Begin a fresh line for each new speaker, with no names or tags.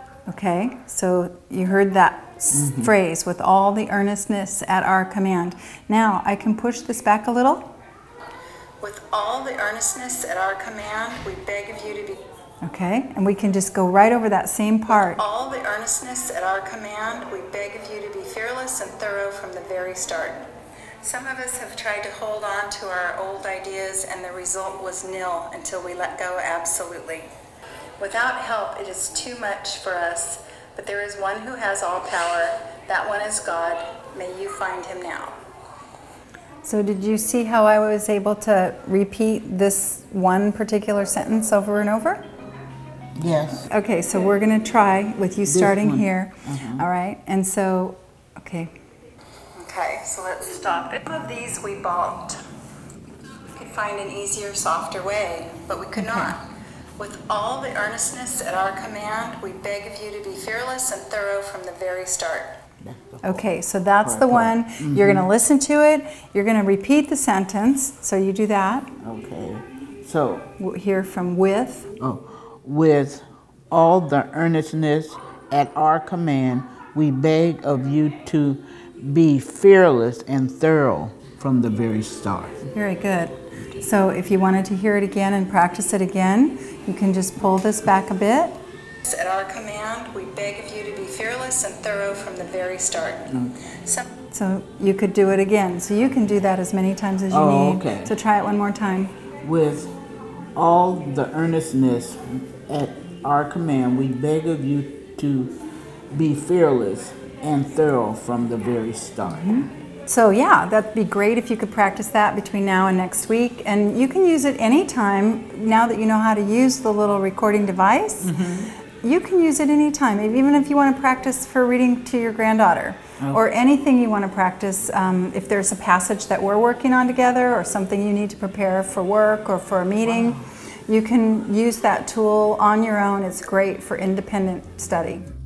Okay, so you heard that s- mm-hmm. phrase with all the earnestness at our command. Now I can push this back a little.
With all the earnestness at our command, we beg of you to be
Okay, and we can just go right over that same part.
With all the earnestness at our command, we beg of you to be fearless and thorough from the very start. Some of us have tried to hold on to our old ideas, and the result was nil until we let go absolutely. Without help, it is too much for us, but there is one who has all power. That one is God. May you find him now.
So did you see how I was able to repeat this one particular sentence over and over?
Yes.
Okay, so we're going to try with you starting
one.
here. Uh-huh. All right, and so, okay,
Okay, so let's stop it. Some of these we balked. We could find an easier, softer way, but we could not. With all the earnestness at our command, we beg of you to be fearless and thorough from the very start.
Okay, so that's the one.
part.
You're going to listen to it. You're going to repeat the sentence. So you do that.
Okay. So,
hear from with.
oh, with all the earnestness at our command, we beg of you to be fearless and thorough from the very start.
Very good. So if you wanted to hear it again and practice it again, you can just pull this back a bit.
At our command, we beg of you to be fearless and thorough from the very start. Some
So you could do it again. So you can do that as many times as you
Oh,
need.
okay.
So try it one more time.
With all the earnestness at our command, we beg of you to be fearless and thorough from the very start.
So yeah, that'd be great if you could practice that between now and next week. And you can use it anytime now that you know how to use the little recording device. Mm-hmm. You can use it anytime, even if you want to practice for reading to your granddaughter oh. or anything you want to practice. Um, if there's a passage that we're working on together or something you need to prepare for work or for a meeting, wow. you can use that tool on your own. It's great for independent study.